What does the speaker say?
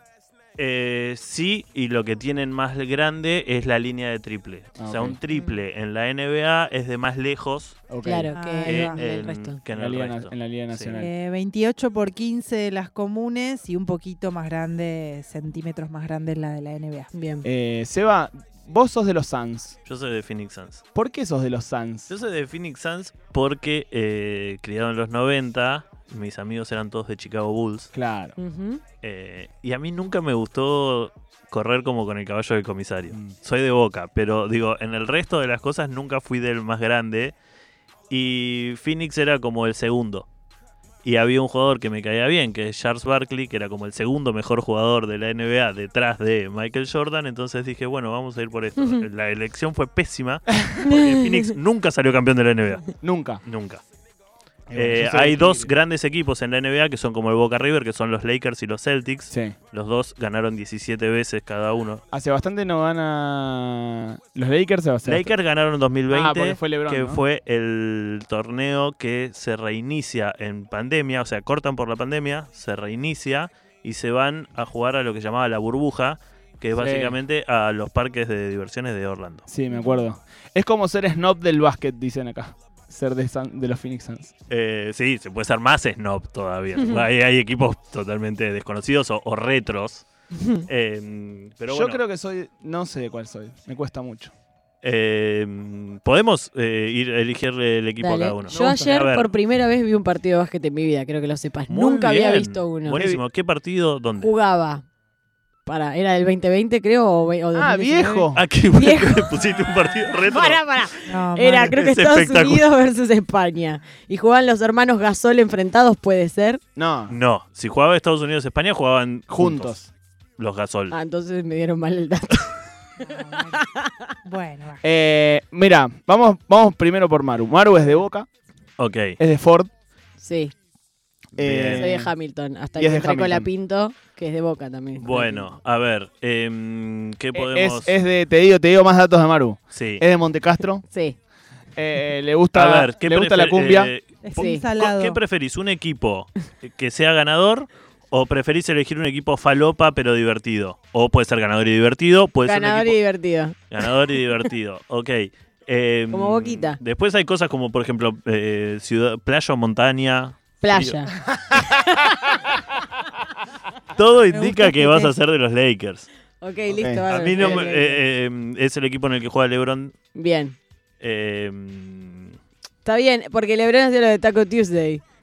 Eh, sí, y lo que tienen más grande es la línea de triple. Ah, o sea, ok. un triple en la NBA es de más lejos Ok. Claro, Ahí que que va. el en, resto. que en En la, el Liga, Na- resto. en la Liga Nacional. Eh, 28 por 15 de las comunes y un poquito más grande, centímetros más grande la de la NBA. Bien. Eh, Seba, vos sos de los Suns. Yo soy de Phoenix Suns. ¿Por qué sos de los Suns? Yo soy de Phoenix Suns porque eh, criado en los 90, mis amigos eran todos de Chicago Bulls. Claro. Ujú. Eh, y a mí nunca me gustó correr como con el caballo del comisario. Mm. Soy de boca, pero digo, en el resto de las cosas nunca fui del más grande. Y Phoenix era como el segundo. Y había un jugador que me caía bien, que es Charles Barkley, que era como el segundo mejor jugador de la NBA detrás de Michael Jordan. Entonces dije, bueno, vamos a ir por esto. La elección fue pésima, porque Phoenix nunca salió campeón de la NBA. Nunca. Nunca. Eh, bueno, Eh, yo soy hay de dos Tigre. grandes equipos en la NBA que son como el Boca River, que son los Lakers y los Celtics. Sí. Los dos ganaron 17 veces cada uno. Hace bastante no gana. Los Lakers se va a hacer. Lakers ganaron en 2020, Ah, porque fue LeBron, que ¿no? fue el torneo que se reinicia en pandemia, o sea, cortan por la pandemia, se reinicia y se van a jugar a lo que llamaba la burbuja, que es Sí. básicamente a los parques de diversiones de Orlando. Sí, me acuerdo. Es como ser snob del básquet, dicen acá. Ser de, Sun- de los Phoenix Suns. Eh, sí, se puede ser más snob todavía. hay, hay equipos totalmente desconocidos o, o retros. Eh, pero Yo bueno. creo que soy. No sé de cuál soy. Me cuesta mucho. Eh, podemos eh, ir a elegir el equipo Dale. a cada uno. Yo A ayer ver, por primera vez vi un partido de básquet en mi vida, creo que lo sepas. muy Nunca había bien. visto uno. Buenísimo. ¿Qué partido? ¿Dónde? Jugaba. Para, era del 2020, creo, o, ve- o Ah, 2019. viejo. Ah, qué bueno Viejo. que pusiste un partido retro. Pará, pará. No, Era, mal. creo que Es Estados espectacular. Unidos versus España. Y jugaban los hermanos Gasol enfrentados, puede ser. No, No, si jugaba Estados Unidos y España, jugaban juntos, juntos. los Gasol. Ah, entonces me dieron mal el dato. Bueno, va. Eh, mira, vamos, vamos primero por Maru. Maru es de Boca, Ok. es de Ford. Sí, Eh, soy de Hamilton. Hasta y que es de entré con la Hamilton. Pinto, que es de Boca también. Bueno, a ver, em, ¿qué podemos...? Es, es de, te digo, te digo más datos de Maru. sí. Es de Montecastro. Sí. Eh, le gusta, a ver, ¿qué le gusta la prefer- cumbia. eh, es sí. ensalado. ¿Qué preferís? ¿Un equipo que sea ganador o preferís elegir un equipo falopa pero divertido? O puede ser ganador y divertido, puede Ganador ser Pues un y equipo- divertido. ganador y divertido. Ok. Em, Como Boquita. Después hay cosas como, por ejejemplo, eh, ciudad, playa o montaña. Playa. Todo gusta indica que este vas test. a ser de los Lakers. Ok, listo. A bárbaro, mí no bien, me- bien, eh, eh, es el equipo en el que juega LeBron. bien. Bien. eh, Está bien, porque Lebron hacía lo de Taco Tuesday.